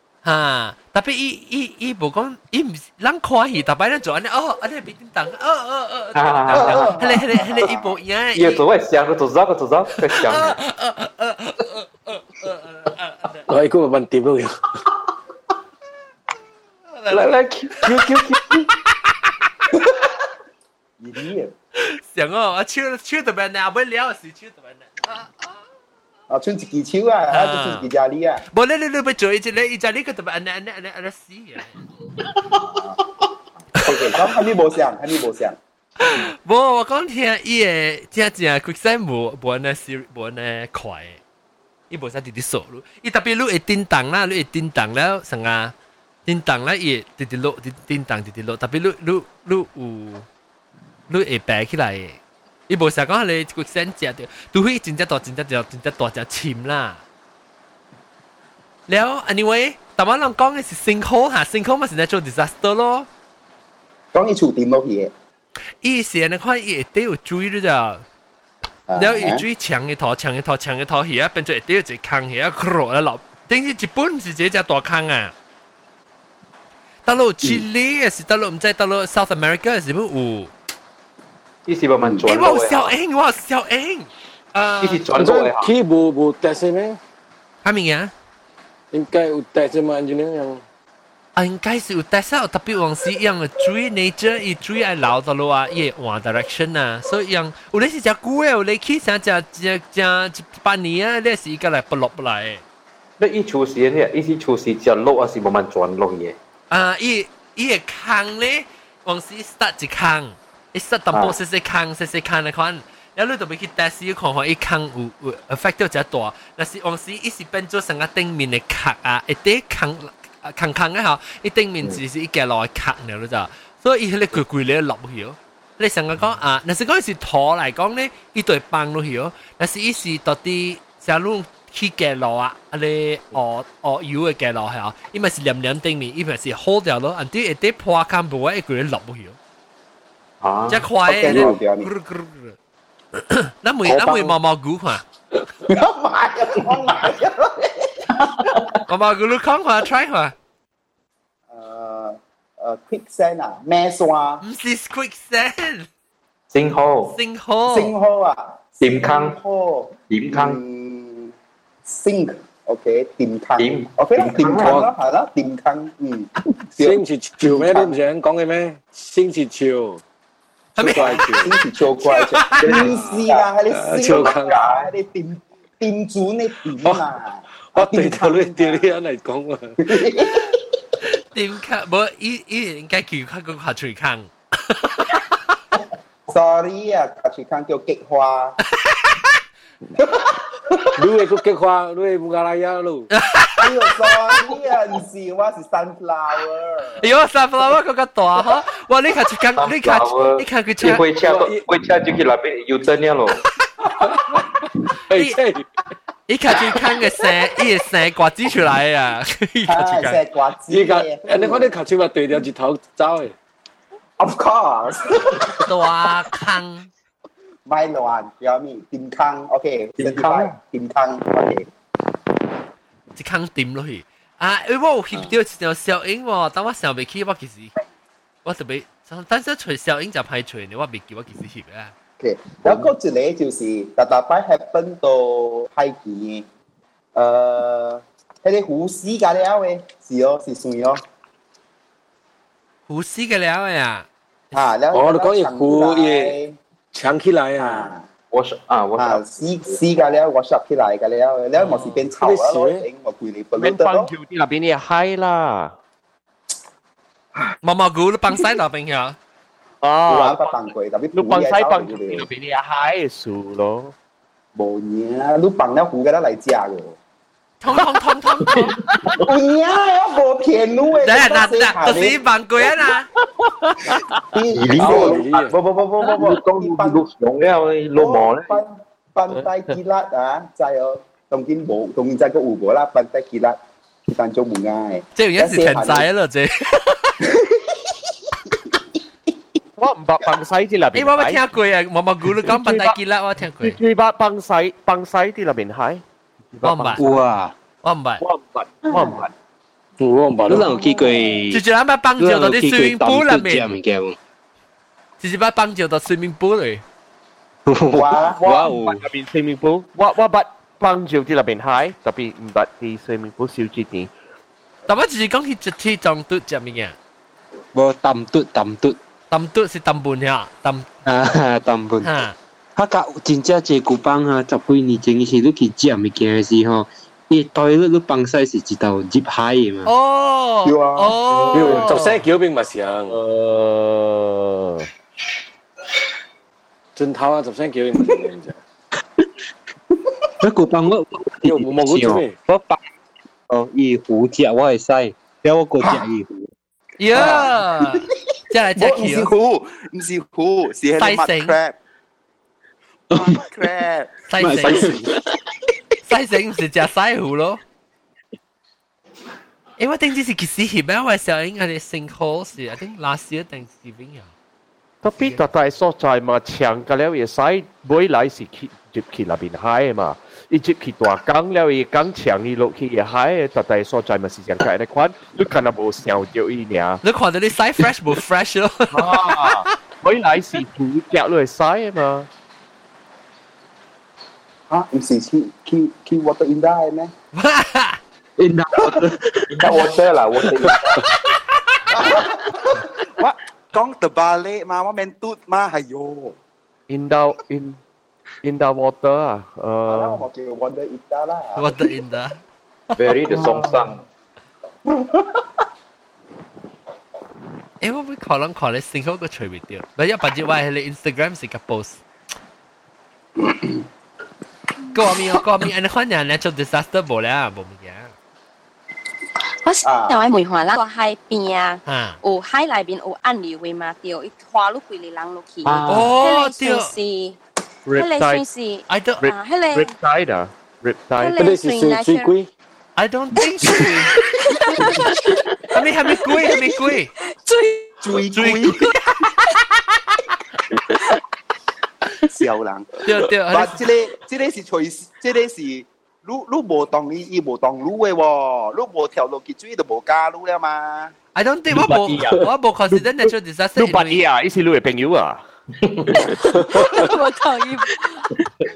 哈，特別伊伊伊無講，伊唔咱看戲，特別咱做安尼哦，安尼邊點等，哦哦哦，哦，迄個迄個迄個伊無影，要做我想，做啥個做啥個想。我一個問點都有。來來，Q Q Q Q。二啲上哦，我手手特別難，袂了是手特別難。啊，穿自己手啊，啊，就穿自己家裡啊，無你你你要做伊只咧，伊只呢個特別安尼安尼安尼安尼死嘅。 OK，咁係咪冇上，係咪冇上？无，我讲听伊诶，真正 quicksand 无无那是无那快的，伊无啥直直手路，伊特别路会叮当啦，路会叮当了，上啊，叮当啦，伊会直直落，直叮当直直落，特别路路路有路会爬起来的，伊无啥讲你 quicksand 食着，除非真正大真正大真正大只深啦。แล้วอันนี้เว้ยแต่ว่าเราก้องไอ้สิซิงโคหาซิงโคมาสิ natural disaster โล 講嘢潮點咯嘢，以前那块也得有追的着，然后 À. 一追抢一头，抢一头，抢一头，遐变做一堆一坑，遐crow 了老，等于日本是这只大坑啊。大陆智利也是，大陆唔知大陆 South America 也是不有？呢是慢慢诶，轉我落有嘅，小英，我有小英，啊，呢是轉落嘅。佢冇冇帶先咩？阿明啊，應該有帶先嘛？engineer 樣啊，应该是有但是有特别往时一样的追 nature，伊追爱老的路啊，伊换 direction 啊，所以样有咧是只久诶，有咧去啥只只只一八年啊，咧是伊个来不落不来诶。那一出時呢，一是出時只落啊是慢慢轉落嘅，啊，伊伊个坑咧，往时 start 一坑，伊 start 淡薄啊细细坑，细细坑那款，然后你特别去 test 要看看伊坑有有 affect 到只大，若是往时伊是变做成个顶面的壳啊，一底坑啊坑坑嘅吼，伊顶面只是一个落嘅壳了咋，所以伊迄个攰攰咧落去哦。你成日講啊，若是講是土嚟講咧，伊對放落去哦。若是伊是到啲成路去嘅路啊，啊你哦哦油嘅嘅路係啊，伊咪是黏黏頂面，伊咪是 hold 掉咯，人哋一啲破坑部位一個人落落去哦。啊即係快嘅，咕嚕咕嚕咕 嚕那每那每毛毛股看，毛毛股你看看 try 看，誒誒 quicksand 啊，咩沙唔是 quicksand，正好星河星河啊，點坑星河點 Ừ. 坑。 sink，OK，點坑點，OK 啦，點點坑坑啦，係啦，點坑，嗯，星期潮咩？你唔想講嘅咩？星期潮，係咩？ 星期潮怪潮，唔是啊，係你潮星坑啊，係你點點住你點啊，我對頭你掉呢人嚟講啊，點看？無伊伊應該叫佢個下垂坑。 ，sorry à, 啊，卡住坑叫激花。你會個激化，你會冇加拉呀路。哎呦，sorry 啊，唔是，我是 sunflower。哎呦，三 flower 嗰個大哈，哇！你看佢講，你看你看佢你回車車，回車就去那邊有燈了咯，你看佢坑嘅聲，伊嘅聲刮子出來啊！你看佢係講，石瓜子依家，誒你講你頭先話對掉住頭走嘅， Of course， 大坑。咪亂，有咪點坑？OK，點坑點坑？OK，一坑點落去啊！因為我有翕到一條小影喎，但我想袂起，我其實我特別，但是除小影就歹除呢，我袂記我其實翕啊。 OK，然後一個就是特特擺 happen 到海邊，誒，迄個胡絲咖了嘅，是哦，是算哦，胡死嘅了呀！啊，然我哋講要鼓嘢搶起來啊！我啊，我啊，絲絲咖了，我 shop 起來咖了，然後我是變臭啊，我我攰你不边翻桥啲入边啲嗨啦，毛毛菇你放西落邊呀？我啊不，放過，特別你放西放桥啲入边啲嗨树咯，冇嘢，你放了胡嘅啦嚟食嘅。通通通通通！有影啊，无骗你诶！等下嗱嗱，到時扮鬼啊啦！二零六，不不不不不不，講你六熊了，落毛咧，笨笨低吉拉啊，就係當今冇，當今真個有無啦，笨低吉拉，佢當做冇嗌。即係有一時停滯啦，即係。我唔白放西啲入你边。我冇聽過啊，毛毛菇你講笨大吉啦，我聽過你。最白放西放西啲入边嗨，我唔白，哇！我唔白，我唔白，我唔白。我唔白你有去過？直接把棒你球到有啲去 swimming 過 pool 淡入水食面，物嘅冇？直接把棒球到 swimming pool 嚟。哇我唔白入边 swimming pool，我我白放桥啲入边嗨，特别唔白啲 swimming pool 少啲啲。但我只是講佢直接撞到入面嘅，我淡嘟淡嘟抌到是抌半下，抌 À, 啊淡半。嚇。他甲真正一古板啊，十几年前的时你去食物件的时候，伊袋咧你放西是一道入海的嘛。哦，à? 要做西橋邊咪成？呃，真头啊，十三叫伊唔认啫。我古帮我，有冇冇嗰咩？我帮哦，二胡只我系西，有我个只二胡。呀，即系即唔是虎，唔是虎，是係你 mud 西城 crab。mud crab，西城，西城唔是食西湖咯。诶，我顶次是其实系咩？我小英我哋 sinkhole 是，I think last year Thanksgiving 啊。 tapi แต่แต่สนใจมาเชียงกันแล้วอีกสายไม่ไหลสิคิดจิบขี่ลาบินหายมาอีจิบขี่ตัวกังแล้วอีกังเชียงอีโลกขี่หายแต่แต่สนใจมาสิเชียงกันในควันลูกกันบ่เสียวเดียวอีเนี่ย 你看到你西 fresh 冇 fresh 咯？ ไม่ไหลสิหูแก่เลยสายมา ฮะ唔是去去去 water in die 咩？ in the water，in water 啦，water。ว่าก้องตะบาเล่มาว่าเมนตูดมาฮโย in the in in the water uh, อ่ะเออ แล้วบอกเกี่ยว water in die ล่ะ water in the very the song sang 诶，我唔可能可能 sinkhole 个除唔掉，你一百只话喺你 Instagram 是个 post。个话面，个话面，你看人 natural disaster 冇啦，冇乜嘢。我想我梅花啦，个海边啊，啊，有海内面有暗流的嘛，对，伊花露桂里人落去，啊哦迄个算是，迄个 Riptide 算是， I don't- 啊，迄个 Riptide 啊，Riptide， Hello，那是水水水鬼 I don't think so. 还没还没贵，还没贵，追追追贵。 เสียวหลัง 对对 บัดที่เล่ที่เล่สิช่วยที่เล่สิลูกลูกโบตองนี้อีโบตองรู้เว้ยวอลูกโบแถวโลกิจุยแต่โบกล้ารู้แล้วมา I don't think 我冇我冇 consider natural disaster ลูกปัดอีอ่ะอีสิลูกเป็นยูอ่ะ 我讨厌。